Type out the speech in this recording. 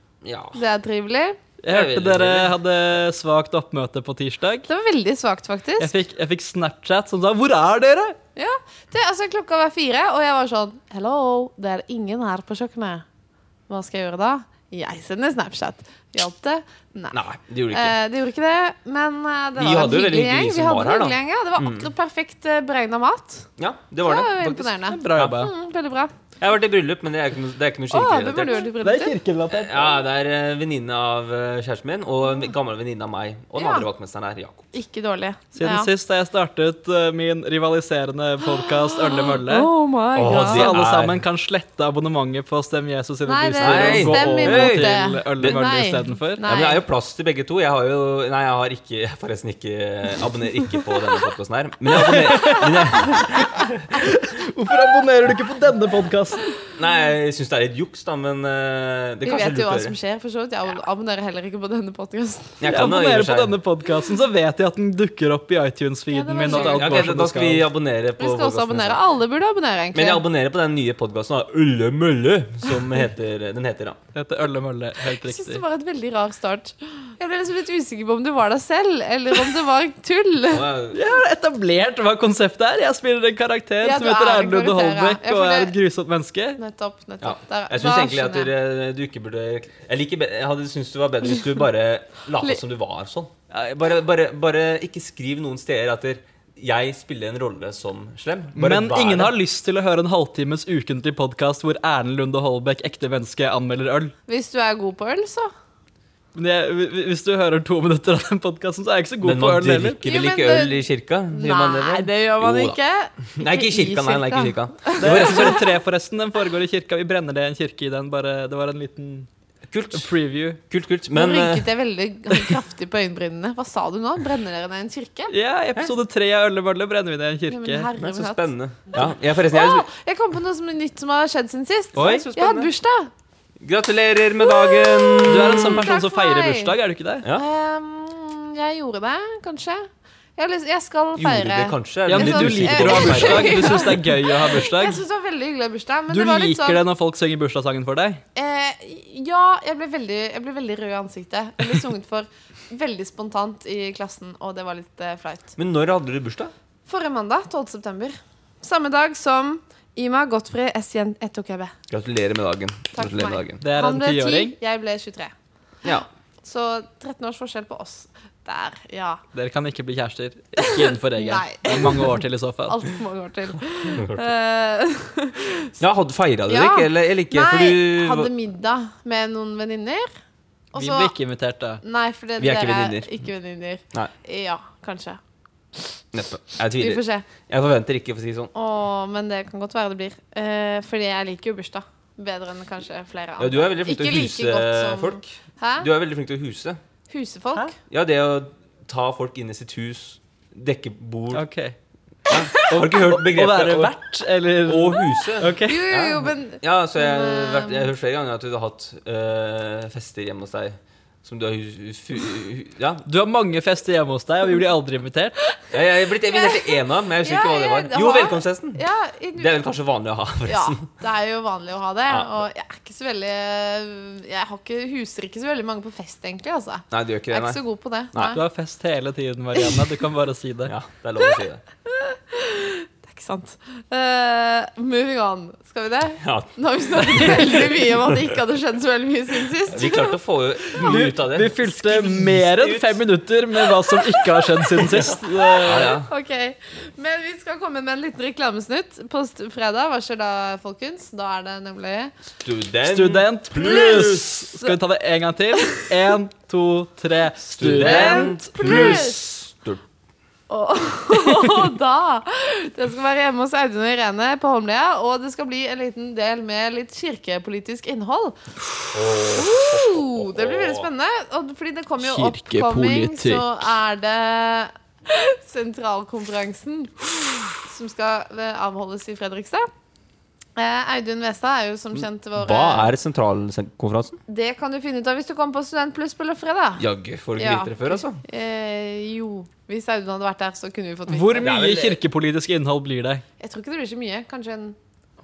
ja. Det er trivelig. Jeg hørte Veldig dere trivelig. hadde svakt oppmøte på tirsdag. Det var veldig svakt, faktisk. Jeg fikk, jeg fikk Snapchat som sa 'Hvor er dere?' Ja, det, altså Klokka var fire, og jeg var sånn Hello, det er ingen her på kjøkkenet. Hva skal jeg gjøre da? Jeg sender Snapchat. Hjalp det? Nei. Nei, det gjorde ikke. Eh, det gjorde ikke det, men eh, det Vi var hadde en jo veldig hyggelig hyggelig gjeng. som Vi hadde var en her, da. hyggelig gjeng, ja. Det var akkurat perfekt eh, beregna mat. Ja, det Det var var det. jo faktisk. imponerende. Bra Ja. jobba. Mm, veldig bra. Jeg har vært i bryllup, men det er ikke noe, det er ikke noe Å, hvem har du kirkerelatert. vært i bryllup til? kirkerelatert. Ja, det er eh, venninne av eh, kjæresten min og en gammel venninne av meg. Og den Ja. andre vaktmesteren er Jakob. Ikke dårlig. Siden Ja. sist har jeg startet eh, min rivaliserende podkast Ølle Mølle. Oh my Å, god. Så det- alle er- sammen kan slette abonnementet på Stem Jesus sine Nei, det- bystyrer og gå stem over imot til det. Ølle Mølle Nei. istedenfor. Nei. Ja, men det er jo plass til begge to. Jeg har jo Nei, jeg har ikke jeg har forresten ikke jeg abonnerer ikke på denne podkasten her. Men jeg abonnerer men jeg, Hvorfor abonnerer du ikke på denne podkasten? Nei, jeg syns det er litt juks, da, men eh, det Vi er kanskje vet jo hva lurt å som gjøre. skjer, for så vidt. Jeg abonnerer heller ikke på denne podkasten. Jeg Jeg kan jo i abonnerer og på for seg- denne podkasten, så vet jeg at den dukker opp i Ja, det iTunes-feeden var min. At alt Ja, ok, går da, som da det skal vi skal. abonnere på Vi skal også podcasten. liksom. abonnere. Alle burde abonnere, egentlig. Men jeg abonnerer på den nye podkasten av Ulle Mølle, som heter, den heter. da Det heter Ølle Mølle, helt Jeg synes riktig. det var et veldig rar start. Jeg ble liksom litt usikker på om du var deg selv, eller om det var tull. Og jeg- Jeg har etablert hva konseptet er. Jeg spiller en karakter Ja, som du heter er en Erlund karakter, ja. Holbæk Ja, for og er det- et grusomt menneske. Nettopp. Ja. nettopp. Der- Jeg syns da egentlig at skjønner jeg. dere- du ikke burde Jeg, liker, be- jeg hadde syntes det var bedre hvis du bare Li- lot som du var sånn. Ja, Bare, bare, bare ikke skriv noen steder at der jeg spiller en rolle som slem. Bare Men vær ingen det. har lyst til å høre en halvtimes ukentlig podkast hvor Erlend Lunde Holbæk, ekte menneske, anmelder øl. Hvis du er god på øl, så. Men jeg, hvi- hvis du hører to minutter av den podkasten, så er jeg ikke så Men god på man øl heller. drikker Jo, vel men ikke det- øl i kirka? Gjør man det, Nei, vel? det gjør man Jo da. ikke. Nei, ikke i kirka. Nei, nei, ikke i kirka. Det var episode tre, forresten. Den foregår i kirka. Vi brenner det i en kirke i den. Bare, det var en liten Kult, preview. kult, kult. Nå Men eh, rynket jeg veldig kraftig på øyenbrynene. Hva sa du nå? Brenner dere ned en kirke? Ja, episode tre av Øllebølle brenner vi ned i en Ja, men kirke. herre det er min så hatt. spennende. Ja, jeg, forresten, jeg, Å, jeg kom på noe som er nytt som har skjedd siden sist. Oi. jeg har hatt bursdag. gratulerer med dagen! Du er en sånn Takk person som for meg. feirer bursdag, er du ikke det? Ja. Ehm, jeg gjorde det, kanskje. Jeg, har lyst- jeg skal feire. Gjorde det sånn- kanskje? Ja, men du, Jeg du synes- liker å ha bursdag. Du syns det er gøy å ha Jeg bursdag. syns det var veldig hyggelig å ha bursdag. Men Du det var litt liker sånn, det når folk synger bursdagssangen for deg. Eh, ja, jeg ble, veldig, jeg ble veldig rød i ansiktet. Jeg ble sunget for veldig spontant i klassen, og det var litt eh, flaut. Men når hadde du bursdag? Forrige mandag, 12. september. Samme dag som Ima Godfrey Essien Etokebe. Gratulerer med dagen. Takk for Gratulerer med meg. dagen. Det er Han en ble 10, tiåring. jeg ble 23. Ja. Så 13 års forskjell på oss. Der, ja. Dere kan ikke bli kjærester. Ikke innenfor Nei. regelen. Det er mange år til i så fall. Altfor mange år til. Eh, ja hadde feira du det Ja. ikke? Eller, eller ikke? nei, for hadde du, middag med noen venninner. Og Vi så ble ikke invitert, da. Nei, for det, Vi er ikke dere venninner. er ikke venninner. Nei. Ja, kanskje. Neppe. Jeg Vi får tviler. se. Jeg forventer ikke, for å si det sånn. Åh, men det kan godt være det blir. Eh, fordi jeg liker jo bursdag bedre enn kanskje flere andre. Ja, du er veldig flink til å Ikke huse like godt som- folk. Hæ? Du er veldig flink til å huse. Husefolk? Ja, det å ta folk inn i sitt hus, dekke bord Ok. Har du ikke hørt Å være begrepet å, vert, eller å huse? Ok. Jo, jo, jo, men Ja, så jeg, har Men, vært- jeg har hørt flere ganger at du har hatt eh, fester hjemme hos deg som du har hu- fu- hu- Ja, Du har mange fester hjemme hos deg, og vi blir aldri invitert. jeg jeg er blitt invitert til én av, men jeg husker Ja, ikke hva det jeg var. Jo, har- velkomstfesten. ja, i, Det er vel kanskje vanlig å ha, ja, forresten. det er jo vanlig å ha det. Ja. Og jeg er ikke så veldig Jeg har ikke, huser ikke så veldig mange på fest, egentlig. Altså. Nei, du Jeg gjør ikke er det, ikke så god på det. Nei. Du har fest hele tiden, Marianne. Du kan bare si nei. det. Ja, det er lov å si det. Det er ikke sant. Eh, moving on. Skal vi det? Ja, Nå har vi snakket veldig mye om at det ikke hadde skjedd så veldig mye siden sist. vi klarte å få mye ut av Vi det. fylte mer enn fem minutter med hva som ikke har skjedd siden sist. Ja, ja. Ok, Men vi skal komme med en liten reklamesnutt på st- fredag. Hva skjer da, folkens? Da er det nemlig Student. Student pluss! Skal vi ta det en gang til? Én, to, tre. Student Student pluss. pluss. Og, og da Det skal være hjemme hos Audun og Irene på Holmlia, og det skal bli en liten del med litt kirkepolitisk innhold. Oh, det blir veldig spennende. Og fordi det kommer jo oppkomming, så er det sentralkonferansen som skal eh, avholdes i Fredrikstad. Eh, Audun Westad er jo som kjent vår Hva er sentralkonferansen? Det kan du finne ut av hvis du kommer på Studentpluss på fredag. Jaggu, får du ikke Ja. vite det før, altså? Eh, jo, hvis Audun hadde vært der, så kunne vi fått vite Hvor det. mye kirkepolitisk innhold blir det? Jeg tror ikke det blir så mye. Kanskje en